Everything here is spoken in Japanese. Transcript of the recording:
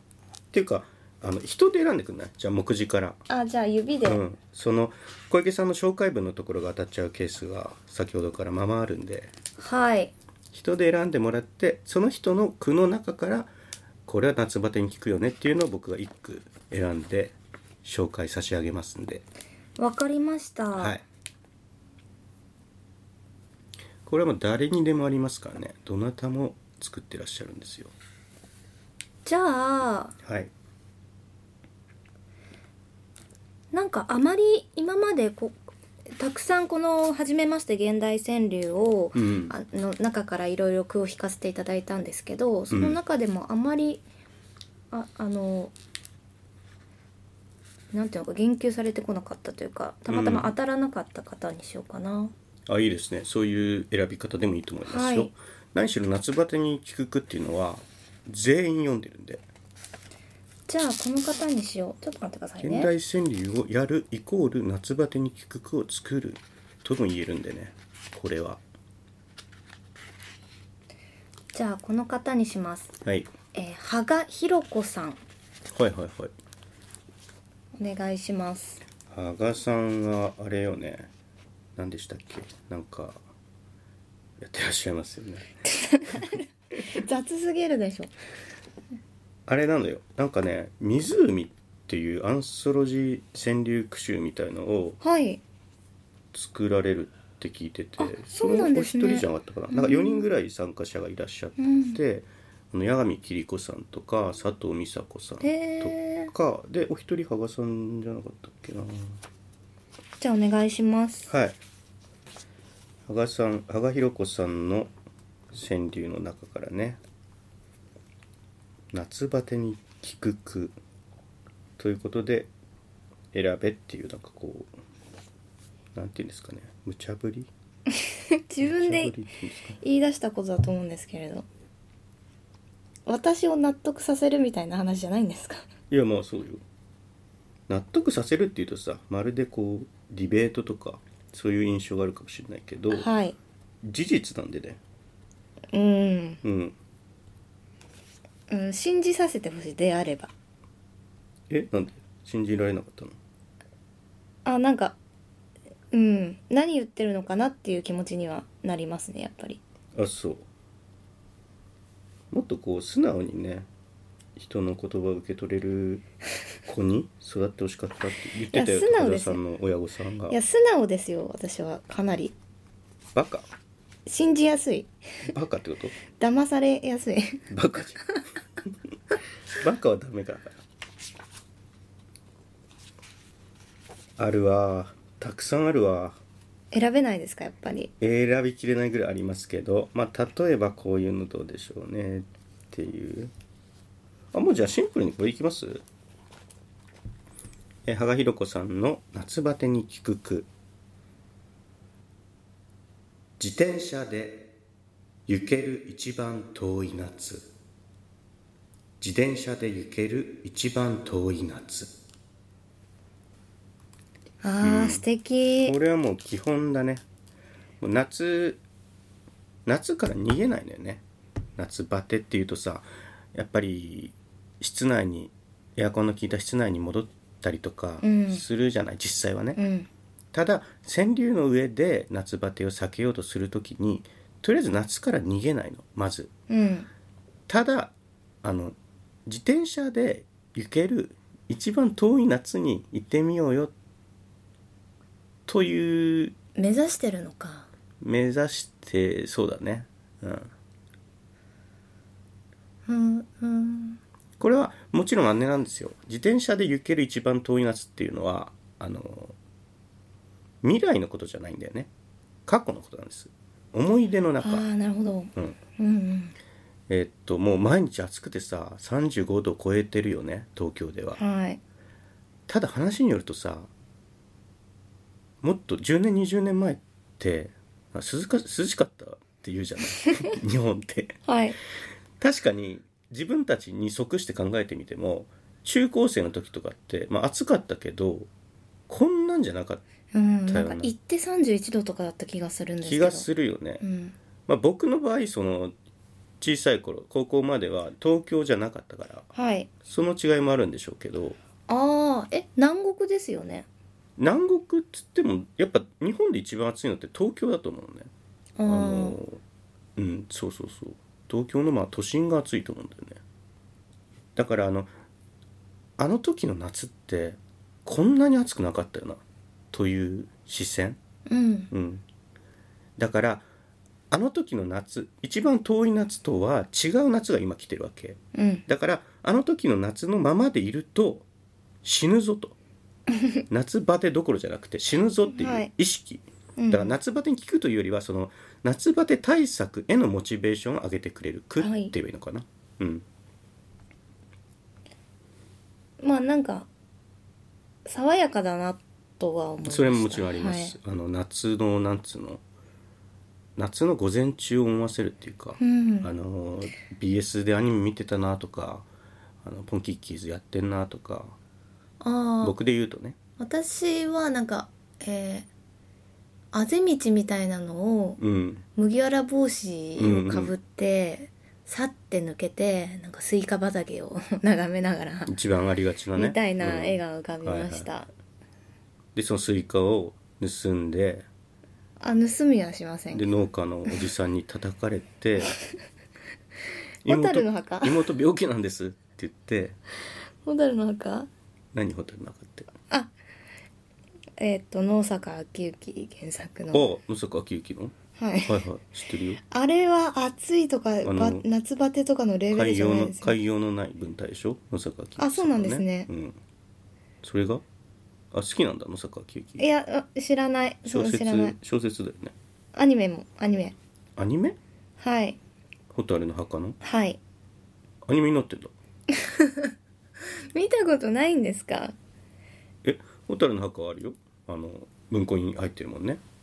ていうかあの人で選んでくんないじゃあ目次からあじゃあ指で、うんその小池さんの紹介文のところが当たっちゃうケースが先ほどからままあるんではい人で選んでもらってその人の句の中からこれは夏バテに効くよねっていうのを僕が一句選んで紹介差し上げますんで、わかりましたはい、これはもう誰にでもありますからねどなたも作ってらっしゃるんですよじゃあはいなんかあまり今までこたくさんこの「初めまして現代川柳を」うんあの中からいろいろ句を弾かせていただいたんですけどその中でもあまり、ああのなんていうのか言及されてこなかったというかたまたま当たらなかった方にしようかな。あいいですねそういう選び方でもいいと思いますよ、はい何しろ夏バテに効く句っていうのは全員読んでるんでじゃあこの方にしようちょっと待ってください現ね代川柳をやるイコール夏バテに効く句を作るとも言えるんでねこれはじゃあこの方にします、はいえー、羽賀弘子さんはいはいはいお願いします羽賀さんはあれよね何でしたっけなんかやってらっしゃいますよね雑すぎるでしょあれなのよなんかね「湖」っていうアンソロジー川柳句集みたいのをはい作られるって聞いててあそうなんですねそのお一人じゃなかったかな,、なんか4人ぐらい参加者がいらっしゃって、うんあの八神桐子さんとか佐藤美佐子さんとへーかでお一人羽賀さんじゃなかったっけなじゃあお願いし ますはい羽賀さん羽賀弘子さんの川柳の中からね「夏バテに効く句」ということで選べっていうなんかこうなんていうんですかね無茶ぶり自分で無茶ぶりっていうんですか言い出したことだと思うんですけれど私を納得させるみたいな話じゃないんですかいやまあそうよ納得させるっていうとさまるでこうディベートとかそういう印象があるかもしれないけどはい事実なんでねうん、うんうん、信じさせてほしいであればえなんで信じられなかったのあなんかうん何言ってるのかなっていう気持ちにはなりますねやっぱりあそうもっとこう素直にね人の言葉を受け取れる子に育ってほしかったって言ってたよいや素高直田ですさんの親御さんがいや素直ですよ私はかなりバカ信じやすいバカってこと騙されやすい バカじゃんバカはダメだあるわたくさんあるわ選べないですかやっぱり選びきれないぐらいありますけどまあ例えばこういうのどうでしょうねっていうあもうじゃあシンプルにこれいきますえ羽賀ひろ子さんの「夏バテに効く句」自転車で行ける一番遠い夏自転車で行ける一番遠い夏あー、素敵これはもう基本だねもう夏夏から逃げないんだよね夏バテっていうとさやっぱり室内にエアコンの効いた室内に戻ったりとかうんするじゃない、実際はね、うんただ川柳の上で夏バテを避けようとする時にとりあえず夏から逃げないのまずうんただあの自転車で行ける一番遠い夏に行ってみようよという目指してるのか目指してそうだね、うん、うんうんこれはもちろんあれなんですよ自転車で行ける一番遠い夏っていうのはあの未来のことじゃないんだよね過去のことなんです思い出のあ中、あなるほどうん、うんうんえっともう毎日暑くてさ35度超えてるよね東京でははいただ話によるとさもっと10年20年前ってあ涼か涼しかったって言うじゃない 日本ってはい確かに自分たちに即して考えてみても中高生の時とかって、まあ、暑かったけどこんなんじゃなかっうんだなよんねか行って31度とかだった気がするんでたす気けどがするよね、うんまあ、僕の場合その小さい頃高校までは東京じゃなかったからはいその違いもあるんでしょうけどああえ南国ですよね南国っつってもやっぱ日本で一番暑いのって東京だと思うのねああーのうんそうそうそう東京のまあ都心が暑いと思うんだよねだからあのあの時の夏ってこんなに暑くなかったよなという視線うんうんだからあの時の夏一番遠い夏とは違う夏が今来てるわけうんだからあの時の夏のままでいると死ぬぞ と夏バテどころじゃなくて死ぬぞってはいうい意識、うんだから夏バテに効くというよりはその夏バテ対策へのモチベーションを上げてくれる句っては言いえばいいのかな、うんまあなんか爽やかだなとは思いましたそれももちろんあります、あの夏のなんつうの夏の午前中を思わせるっていうか、はい、うんあの BS でアニメ見てたなとかあのポンキッキーズやってんなとかああ僕で言うとね私はなんかえーあぜ道みたいなのをうん麦わら帽子をかぶって、さって抜けてなんかスイカ畑を 眺めながら、一番ありがちなねみたいな絵うんが浮かびました、でそのスイカを盗んであ盗みはしませんで農家のおじさんに叩かれ て蛍の墓妹病気なんですって言ってホタルの墓何蛍の墓ってえっ、と能坂昭之原作のあまさか秋行のはいはいはい知ってるよあれは暑いとかのば夏バテとかのレベル海じゃ洋ないのですよ海洋のない文体でしょ野坂昭之あそうなんですねうんそれがあ好きなんだ野坂昭い之やあ知らないそ小う説知らない小説だよねアニメもアニメアニメはい蛍の墓のはいアニメになってんだ見たことないんですかえ蛍の墓はあるよあの文庫に入ってるもんね